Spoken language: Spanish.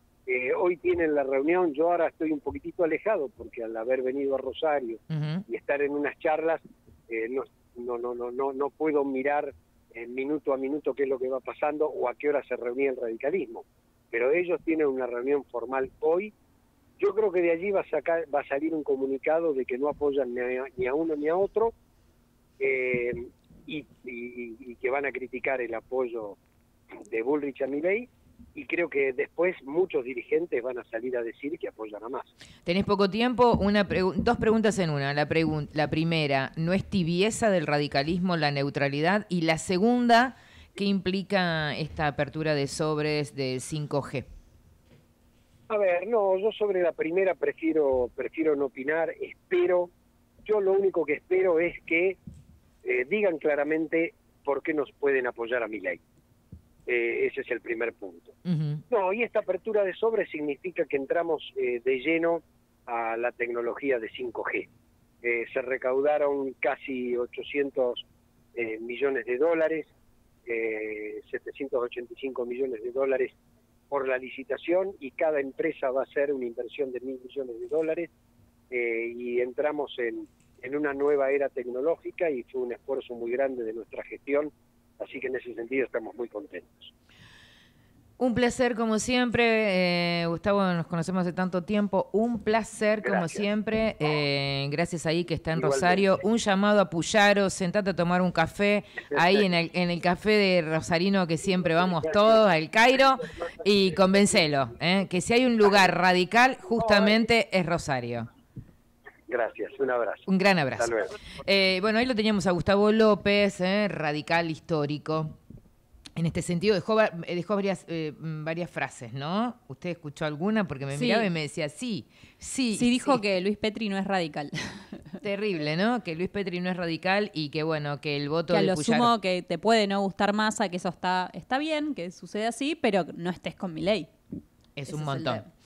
eh, hoy tienen la reunión, yo ahora estoy un poquitito alejado porque al haber venido a Rosario y estar en unas charlas, eh, no, no, no, no, no, no puedo mirar en minuto a minuto qué es lo que va pasando o a qué hora se reunía el radicalismo. Pero ellos tienen una reunión formal hoy. Yo creo que de allí va a, sacar, va a salir un comunicado de que no apoyan ni a, uno ni a otro eh, y, que van a criticar el apoyo de Bullrich a Milei y creo que después muchos dirigentes van a salir a decir que apoyan a más. Tenés poco tiempo, una dos preguntas en una. La, la primera, ¿no es tibieza del radicalismo la neutralidad? Y la segunda, ¿qué implica esta apertura de sobres de 5G? A ver, no, yo sobre la primera prefiero prefiero no opinar, espero, yo lo único que espero es que eh, digan claramente por qué nos pueden apoyar a mi ley. Eh, ese es el primer punto. No, y esta apertura de sobre significa que entramos eh, de lleno a la tecnología de 5G. Eh, se recaudaron casi 800 millones de dólares, 785 millones de dólares por la licitación y cada empresa va a hacer una inversión de mil millones de dólares y entramos en, en una nueva era tecnológica y fue un esfuerzo muy grande de nuestra gestión Así que en ese sentido estamos muy contentos. Un placer como siempre, eh, Gustavo, nos conocemos hace tanto tiempo. Un placer como siempre. Eh, gracias ahí que está en Rosario. Un llamado a Puyaro, sentate a tomar un café ahí en el, en el café de Rosarino que siempre vamos todos, al Cairo, y convencelo, eh, que si hay un lugar radical, justamente es Rosario. Gracias, un abrazo. Un gran abrazo. Hasta luego. Eh, bueno, ahí lo teníamos a Gustavo López, eh, radical histórico. En este sentido, dejó, eh, dejó varias, varias frases, ¿no? ¿Usted escuchó alguna? Porque me miraba y me decía, sí, sí. Sí, dijo que Luis Petri no es radical. Terrible, ¿no? Que Luis Petri no es radical y que, bueno, que el voto que a lo sumo que te puede no gustar más, a que eso está, está bien, que sucede así, pero no estés con mi ley. Es un montón.